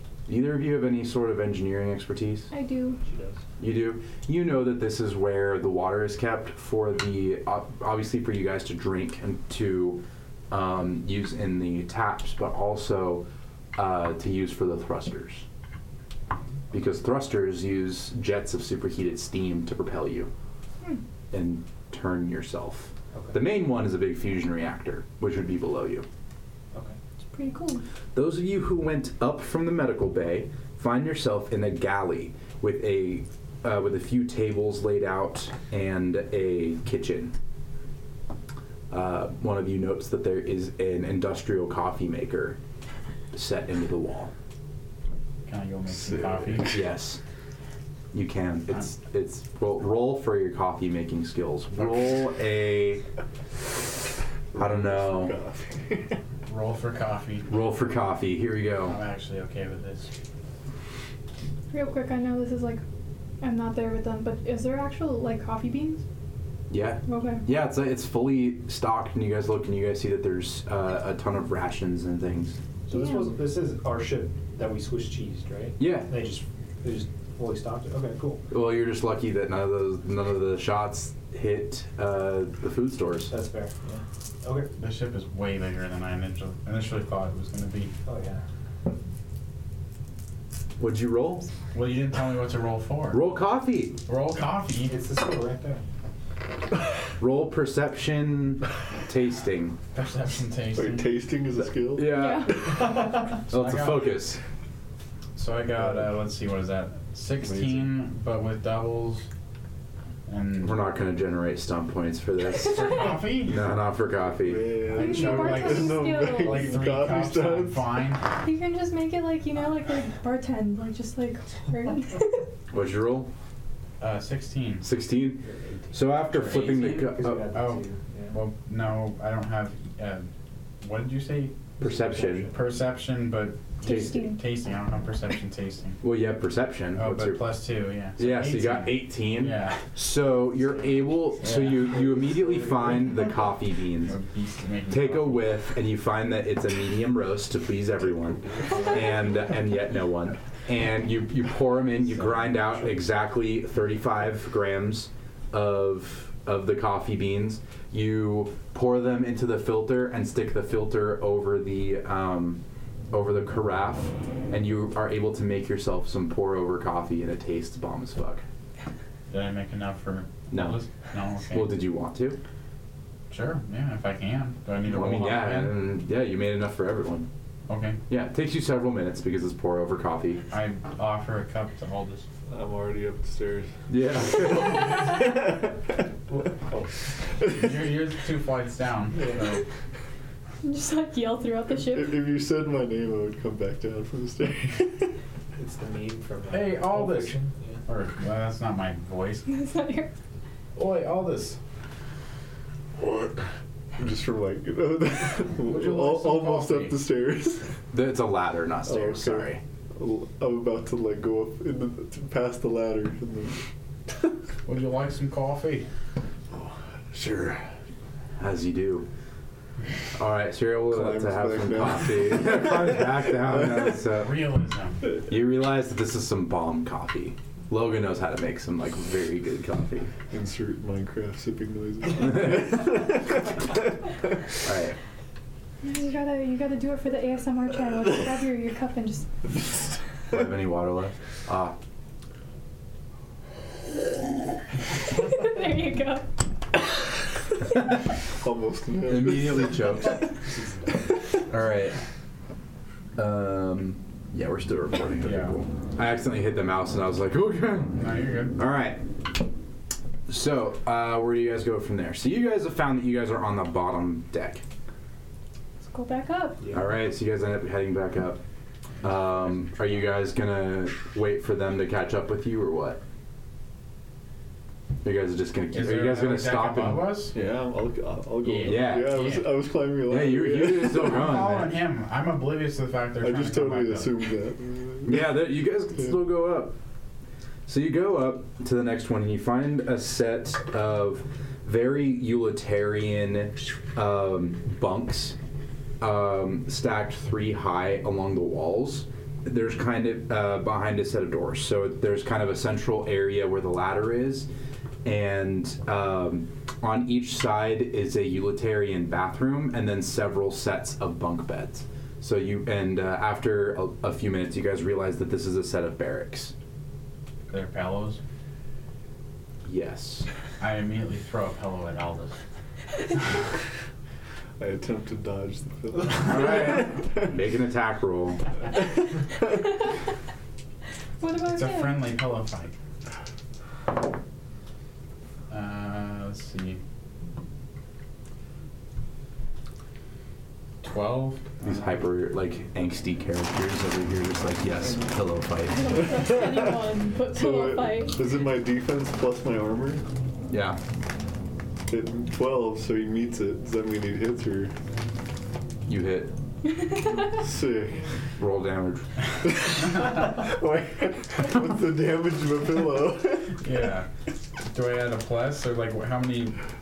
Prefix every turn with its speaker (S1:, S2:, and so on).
S1: Either of you have any sort of engineering expertise?
S2: I do.
S3: She does.
S1: You do. You know that this is where the water is kept for the ob- obviously for you guys to drink and to um, use in the taps, but also uh, to use for the thrusters. Because thrusters use jets of superheated steam to propel you and turn yourself.
S3: Okay.
S1: The main one is a big fusion reactor, which would be below you.
S3: Okay.
S2: It's pretty cool.
S1: Those of you who went up from the medical bay find yourself in a galley with a uh, with a few tables laid out and a kitchen. Uh, one of you notes that there is an industrial coffee maker set into the wall.
S4: Can I go make some
S5: Sick.
S4: coffee?
S1: Yes, you can. It's it's roll, roll for your coffee making skills. Roll a I don't know.
S5: Coffee.
S4: Roll for coffee.
S1: Roll for coffee. Here we go.
S4: I'm actually okay with this.
S2: Real quick, I know this is like, I'm not there with them, but is there actual like coffee beans?
S1: Yeah.
S2: Okay.
S1: Yeah, it's uh, it's fully stocked, and you guys look and you guys see that there's uh, a ton of rations and things.
S3: So this
S2: Yeah.
S3: was this is our ship that we Swiss cheesed, right?
S1: Yeah.
S3: They just they just fully stopped it. Okay, cool.
S1: Well, you're just lucky that none of those none of the shots hit uh, the food stores.
S3: That's fair. Yeah. Okay.
S4: This ship is way bigger than I initially, initially thought it was going to be.
S3: Oh yeah.
S1: What'd you roll?
S4: Well, you didn't tell me what to roll for.
S1: Roll coffee.
S4: Roll coffee.
S3: It's the silver right there.
S1: Roll perception, tasting.
S4: Perception
S5: Wait,
S4: tasting.
S5: tasting is a skill?
S1: Yeah.
S4: So
S1: Oh, it's
S4: I
S1: a
S4: got-
S1: focus.
S4: So I got, uh, let's see, what is that? 16, but with doubles. And
S1: We're not gonna generate stump points for this.
S4: for coffee?
S1: no, not for coffee.
S5: Man,
S2: You
S4: Like,
S2: can
S4: so,
S2: do bartending
S4: like, no
S2: skills.
S4: Like
S5: Coffee
S4: three cups, I'm
S5: stones.
S4: fine.
S2: You can just make it like you know, like like bartend, like just like. right?
S1: What'd you roll?
S4: Uh, 16.
S1: Sixteen.
S3: You're 18.
S1: So after
S4: Oh.
S1: flipping the
S4: Eighteen?
S1: cup, uh,
S3: Because you
S1: oh,
S3: got the
S4: oh.
S3: two, yeah.
S4: Well, no, I don't have. Uh, um, what did you say?
S1: Perception.
S4: Perception, but
S1: Tasting.
S4: tasting. I don't know perception, tasting.
S1: Well, you have perception.
S4: Oh,
S1: Mm-hmm. What's
S4: but
S1: your-
S4: plus two, yeah.
S1: yeah, so you got
S4: 18.
S1: 18.
S4: Yeah.
S1: So you're able, so
S4: Yeah.
S1: you, you immediately find the coffee beans.
S4: A beast is making
S1: Take a
S4: coffee.
S1: whiff, and you find that it's a medium roast to please everyone, and and yet no one. And you you pour them in. You grind out exactly 35 grams of of the coffee beans. You pour them into the filter and stick the filter over the um, over the carafe, and you are able to make yourself some pour over coffee, and it tastes bomb as fuck.
S4: Did I make enough for?
S1: No.
S4: Liz? No. Okay.
S1: Well, did you want to?
S4: Sure. Yeah, if I can. Do I need to
S1: Well, I
S4: roll
S1: mean,
S4: up
S1: yeah,
S4: again?
S1: and- yeah. You made enough for everyone.
S4: Okay.
S1: Yeah, it takes you several minutes because it's pour over coffee.
S4: I offer a cup to hold this.
S5: I'm already upstairs.
S1: Yeah.
S3: Oh,
S4: You're, you're two flights down. So.
S2: Just like yell throughout the
S5: If, if
S2: ship.
S5: you said my name, I would come back down from the stairs.
S3: it's the name from. Uh,
S4: Hey, all
S3: Pulp
S4: this.
S3: Fiction. Yeah.
S4: Or well, that's not my voice.
S2: It's not your-
S4: Oi, all this.
S5: What? Just from like you know,
S4: Would you like
S5: al-
S4: some
S5: almost
S4: coffee?
S5: up the stairs.
S1: it's a ladder, not stairs.
S5: Oh, okay.
S1: Sorry.
S5: I'm about to like go up in the, to- past the ladder and then.
S4: Would you like some coffee?
S5: Sure.
S1: As you do. All right, so you're able to-
S5: Climbs
S1: to have
S5: back
S1: some
S5: down.
S1: coffee. Climbs back down. no, so-
S4: Realism.
S1: you realize that this is some bomb coffee. Logan knows how to make some like very good coffee.
S5: Insert Minecraft sipping
S1: All
S5: noises.
S1: right.
S2: You gotta, you gotta do it for the ASMR channel. Just grab your, your cup and just.
S1: Do I have any water left? Ah,
S2: there you go.
S5: Almost. nailed it.
S1: Immediately choked. all right. Um, yeah, we're still recording. Okay,
S4: Yeah.
S1: cool. I accidentally hit the mouse and I was like, okay.
S4: No, you're good.
S1: All right. So, uh, where do you guys go from there? So, you guys have found that you guys are on the bottom deck.
S2: Let's go back up.
S1: All right. So, you guys end up heading back up. Um, are you guys gonna wait for them to catch up with you, or what? You guys are just gonna. Keep, are you guys gonna stop
S4: and?
S1: and?
S4: Was?
S5: Yeah, I'll, I'll, I'll go.
S4: Yeah.
S5: I, was,
S4: Yeah.
S5: I was climbing a
S1: Yeah,
S5: ladder.
S1: you you guys still going,
S4: I'm following
S1: man.
S4: him. I'm oblivious to the fact they're
S5: I
S4: trying
S5: just
S4: to come
S5: totally
S4: back up.
S5: assumed that.
S1: Yeah, there, you guys can still go up. So you go up to the next one and you find a set of very utilitarian um, bunks um, stacked three high along the walls. There's kind of uh, behind a set of doors. So there's kind of a central area where the ladder is, and um, on each side is a utilitarian bathroom and then several sets of bunk beds. So you and uh, after a, a few minutes, you guys realize that this is a set of barracks.
S4: They're pillows.
S1: Yes.
S4: I immediately throw a pillow at Aldous.
S5: I attempt to dodge the pillow.
S1: All right. Make an attack roll.
S2: What
S3: Oh,
S2: about
S4: It's a
S2: him?
S4: friendly pillow fight. Uh, let's see. Twelve.
S1: These
S4: Uh,
S1: hyper like angsty characters over here, just like yes, pillow
S2: I
S1: fight.
S2: don't trust anyone, but
S5: So
S2: we'll fight.
S5: is it my defense plus my armor?
S1: Yeah.
S5: It, 12, so he meets it. Does that mean he hits her?
S1: You hit.
S5: Sick.
S1: Roll damage.
S5: Wait, What's the damage of a pillow?
S4: Yeah. Do I add a plus or like wh- how many?